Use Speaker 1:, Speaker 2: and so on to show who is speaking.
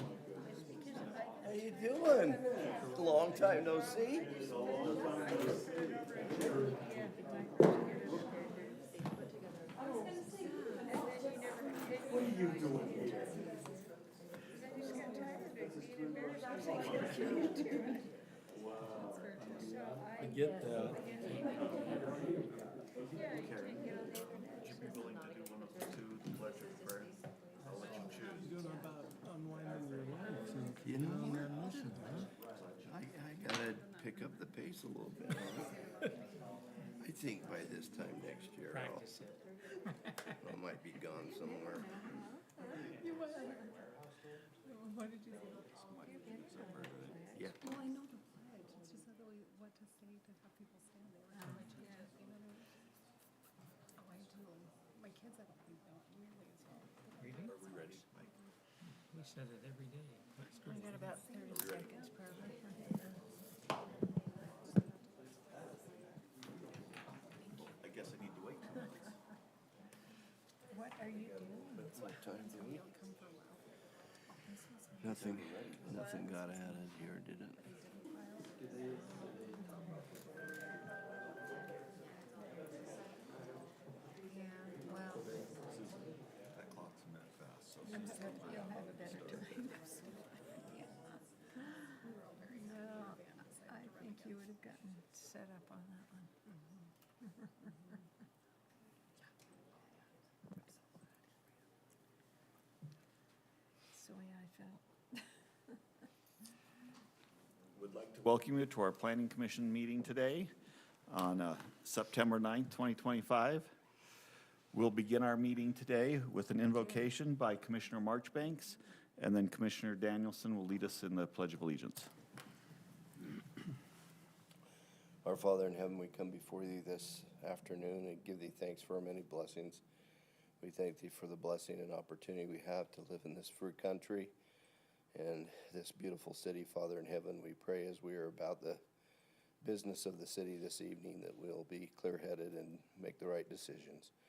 Speaker 1: How you doing? Long time no see.
Speaker 2: What are you doing here? I just got tired of it being embarrassed. I was like, "You're cute, too." So I.
Speaker 1: Get that.
Speaker 2: Yeah, you can get on the internet.
Speaker 3: Would you be willing to do one of the two electric prayers? I'll let you choose.
Speaker 1: You know, we're missing, huh? I, I gotta pick up the pace a little bit. huh? I think by this time next year, I'll,
Speaker 4: Practice it.
Speaker 1: I might be gone somewhere.
Speaker 5: You went. What did you say?
Speaker 1: Yeah.
Speaker 5: Well, I know the pledge. It's just not really what to say to have people stand there. How much it is, you know what I mean? Oh, I do. My kids, I don't think don't nearly as well.
Speaker 4: Really?
Speaker 1: Are we ready?
Speaker 4: We said it every day. Let's go.
Speaker 2: Got about thirty seconds probably.
Speaker 3: I guess I need to wait.
Speaker 2: What are you doing?
Speaker 1: What time do we?
Speaker 5: Don't come for a while. This was my
Speaker 1: Nothing, nothing got added here, did it?
Speaker 5: file.
Speaker 2: Yeah, well,
Speaker 3: That clock's a minute fast, so.
Speaker 2: you'll have a better time. No, I think you would have gotten set up on that one. That's the way I felt.
Speaker 3: Would like to welcome you to our planning commission meeting today on uh, September 9th, 2025. We'll begin our meeting today with an invocation by Commissioner Marchbanks, and then Commissioner Danielson will lead us in the Pledge of Allegiance.
Speaker 1: Our Father in heaven, we come before thee this afternoon and give thee thanks for our many blessings. We thank thee for the blessing and opportunity we have to live in this free country and this beautiful city. Father in heaven, we pray as we are about the business of the city this evening that we'll be clear headed and make the right decisions.